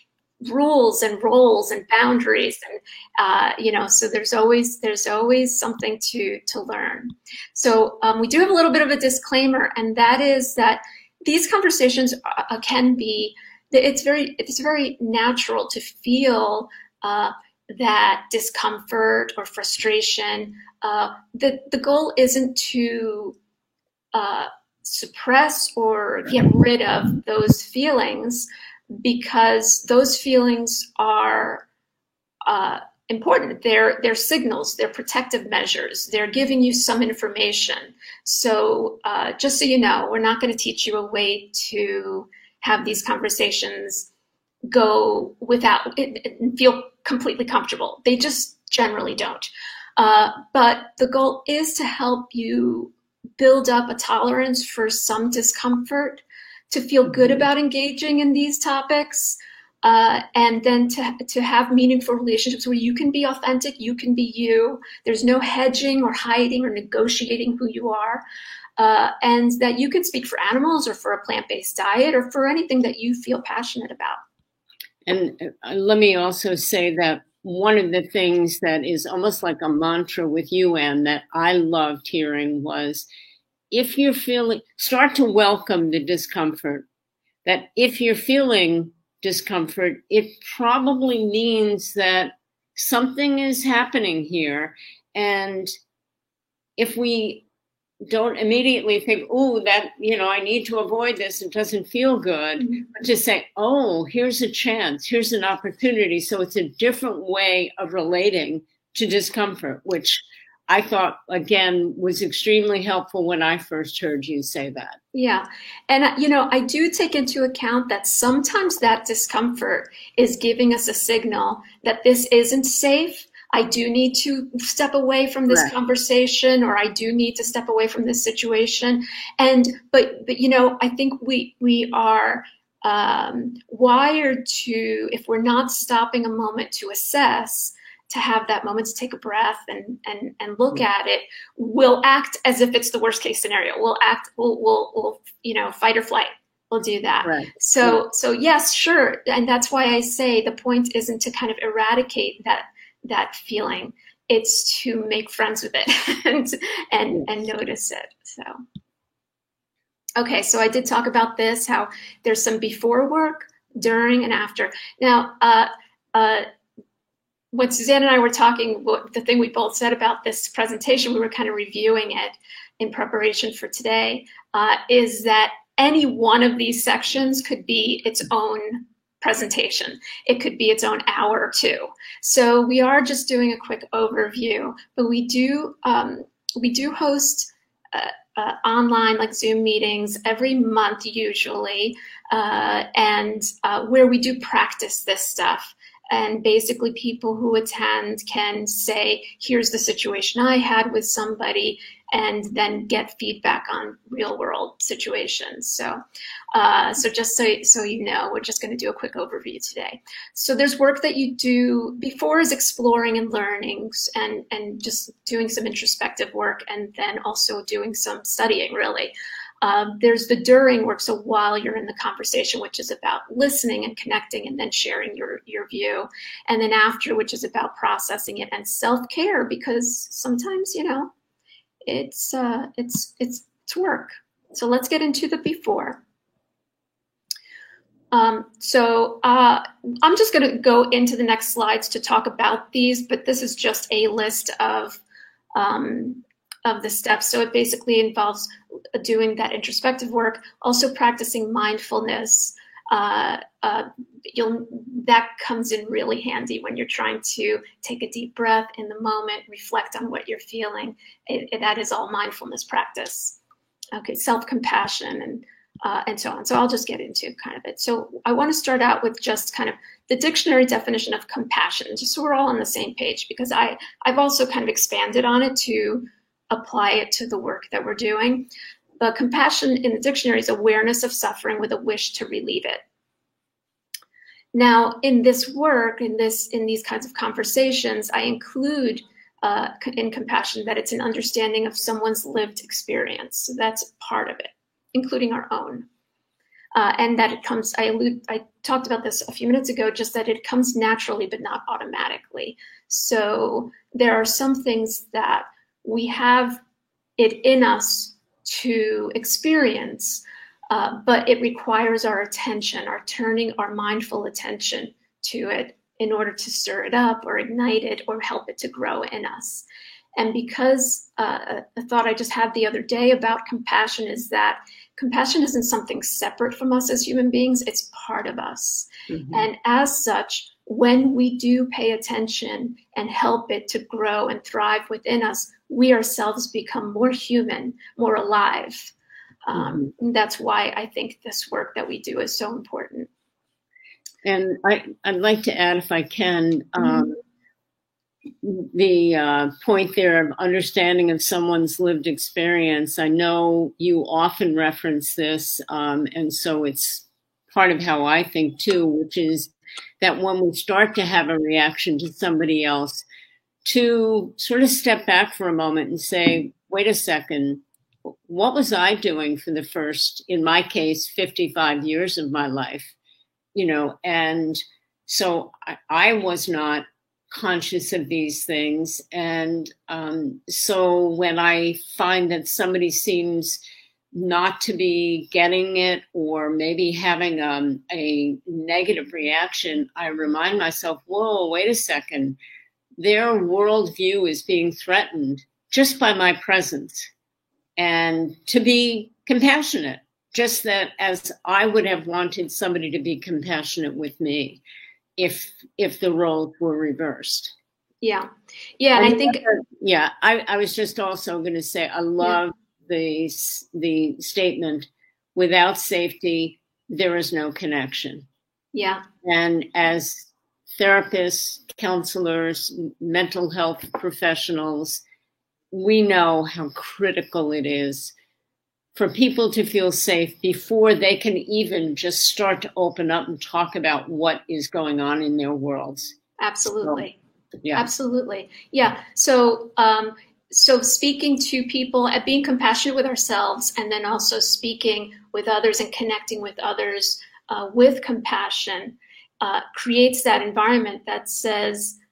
rules and roles and boundaries and uh, you know so there's always there's always something to to learn. So um, we do have a little bit of a disclaimer and that is that these conversations uh, uh can be it's very it's very natural to feel uh, that discomfort or frustration. Uh, the the goal isn't to uh, suppress or get rid of those feelings because those feelings are uh, important. They're, they're signals, they're protective measures, they're giving you some information. So, uh, just so you know, we're not going to teach you a way to have these conversations go without and feel completely comfortable. They just generally don't. Uh, but the goal is to help you build up a tolerance for some discomfort to feel good mm-hmm. about engaging in these topics. Uh, and then to, to have meaningful relationships where you can be authentic, you can be you. There's no hedging or hiding or negotiating who you are. Uh, and that you can speak for animals or for a plant based diet or for anything that you feel passionate about. And uh, let me also say that one of the things that is almost like a mantra with you, Anne, that I loved hearing was if you're feeling, start to welcome the discomfort. That if you're feeling discomfort, it probably means that something is happening here. And if we don't immediately think, oh, that, you know, I need to avoid this, it doesn't feel good, mm-hmm. but just say, oh, here's a chance, here's an opportunity. So it's a different way of relating to discomfort, which I thought again was extremely helpful when I first heard you say that. Yeah. And uh, you know, I do take into account that sometimes that discomfort is giving us a signal that this isn't safe. I do need to step away from this right. conversation or I do need to step away from this situation. And but but you know, I think we we are um, wired to if we're not stopping a moment to assess to have that moment to take a breath and and and look mm. at it we'll act as if it's the worst case scenario. We'll act we'll we'll, we'll you know fight or flight we'll do that. Right. so yeah. so yes sure. And that's why i say the point isn't to kind of eradicate that that feeling. It's to make friends with it and and and notice it. So. Okay so i did talk about this how there's some before work during and after. Now uh uh when Suzanne and I were talking, the thing we both said about this presentation, we were kind of reviewing it in preparation for today, uh, is that any one of these sections could be its own presentation. It could be its own hour or two. So we are just doing a quick overview, but we do um, we do host uh, uh, online like Zoom meetings every month usually, uh, and uh, where we do practice this stuff. And basically, people who attend can say, "Here's the situation I had with somebody," and then get feedback on real world situations. So, uh, so just so, so you know, we're just going to do a quick overview today. So there's work that you do before is exploring and learning and, and just doing some introspective work and then also doing some studying really. Um, there's the during work, so while you're in the conversation, which is about listening and connecting and then sharing your, your view. And then after, which is about processing it and self care, because sometimes, you know, it's uh, it's it's it's work. So let's get into the before. Um, so uh, I'm just going to go into the next slides to talk about these, but this is just a list of um, of the steps. So it basically involves doing that introspective work, also practicing mindfulness, uh, uh, you'll that comes in really handy when you're trying to take a deep breath in the moment, reflect on what you're feeling. It, it, that is all mindfulness practice. Okay, self compassion and uh, and so on. So I'll just get into kind of it. So I want to start out with just kind of the dictionary definition of compassion, just so we're all on the same page, because I I've also kind of expanded on it to apply it to the work that we're doing. But compassion in the dictionary is awareness of suffering with a wish to relieve it. Now, in this work, in this, in these kinds of conversations, I include uh, in compassion that it's an understanding of someone's lived experience. So that's part of it, including our own. Uh, and that it comes, I allude, I talked about this a few minutes ago, just that it comes naturally, but not automatically. So there are some things that we have it in us to experience, uh, but it requires our attention, our turning our mindful attention to it in order to stir it up or ignite it or help it to grow in us. And because uh, a thought I just had the other day about compassion is that compassion isn't something separate from us as human beings, it's part of us. Mm-hmm. And as such, when we do pay attention and help it to grow and thrive within us, we ourselves become more human, more alive. Um, mm-hmm. That's why I think this work that we do is so important. And I, would like to add, if I can, um, mm-hmm. the uh, point there of understanding of someone's lived experience. I know you often reference this, um, and so it's part of how I think too, which is that when we start to have a reaction to somebody else, to sort of step back for a moment and say, wait a second, what was I doing for the first, in my case, 55 years of my life? You know, and so I, I was not conscious of these things. And um, so when I find that somebody seems not to be getting it or maybe having um, a negative reaction, I remind myself, whoa, wait a second. Their worldview is being threatened just by my presence. And to be compassionate, just that as I would have wanted somebody to be compassionate with me if if the roles were reversed. Yeah. Yeah. And, and I think yeah, I, I was just also gonna say I love yeah the the statement without safety there is no connection. Yeah. And as therapists counselors mental health professionals we know how critical it is for people to feel safe before they can even just start to open up and talk about what is going on in their worlds. Absolutely. So, yeah. Absolutely. Yeah. So um, so speaking to people and being compassionate with ourselves and then also speaking with others and connecting with others uh, with compassion uh, creates that environment that says